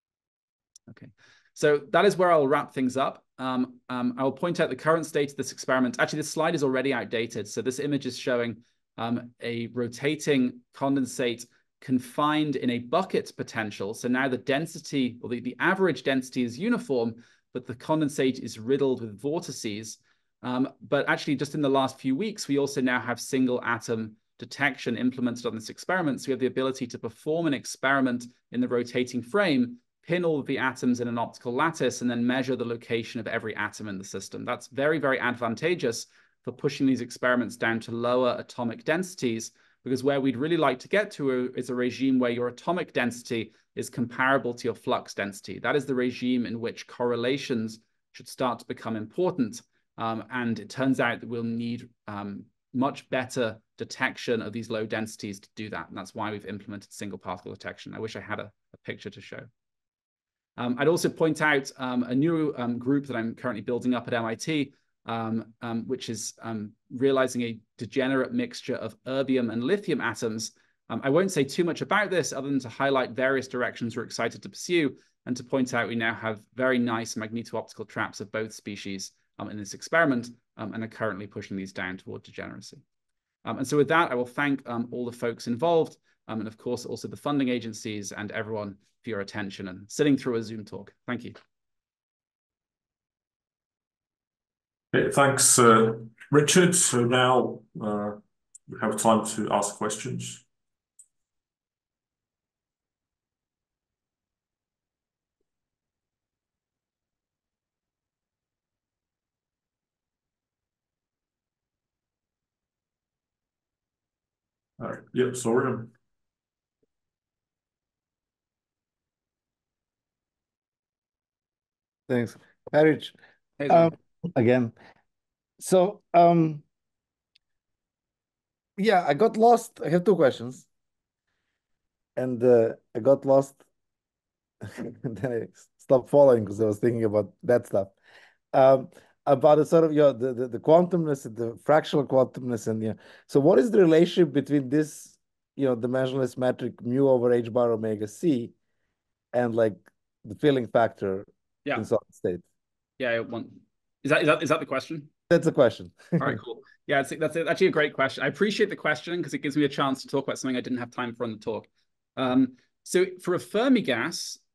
Okay, so that is where I'll wrap things up. Um, um, I will point out the current state of this experiment. Actually, this slide is already outdated. So this image is showing um, a rotating condensate confined in a bucket potential. So now the density or the, the average density is uniform, but the condensate is riddled with vortices. Um, but actually, just in the last few weeks, we also now have single atom detection implemented on this experiment. So we have the ability to perform an experiment in the rotating frame pin all of the atoms in an optical lattice and then measure the location of every atom in the system. That's very, very advantageous for pushing these experiments down to lower atomic densities, because where we'd really like to get to is a regime where your atomic density is comparable to your flux density. That is the regime in which correlations should start to become important. Um, and it turns out that we'll need um, much better detection of these low densities to do that. And that's why we've implemented single particle detection. I wish I had a, a picture to show. Um, I'd also point out um, a new um, group that I'm currently building up at MIT, um, which is realizing a degenerate mixture of erbium and lithium atoms. I won't say too much about this other than to highlight various directions we're excited to pursue and to point out we now have very nice magneto-optical traps of both species in this experiment and are currently pushing these down toward degeneracy. And so with that, I will thank all the folks involved um, and of course also the funding agencies and everyone for your attention and sitting through a Zoom talk. Thank you. Thanks, uh, Richard. So now uh, we have time to ask questions. All right. Yep, sorry. Thanks. Harry, Hey, um, again. So, um, yeah, I got lost. I have two questions. And uh, I got lost. and then I stopped following because I was thinking about that stuff. Um, about the sort of, you know, the, the, the quantumness, the fractional quantumness. And, yeah. So what is the relationship between this, you know, dimensionless metric mu over h bar omega c and like the filling factor Yeah. in solid state? Yeah, one. Is that, is that is that the question? That's the question. All right, cool. Yeah, it's, that's actually a great question. I appreciate the question because it gives me a chance to talk about something I didn't have time for on the talk. Um, so for a Fermi gas,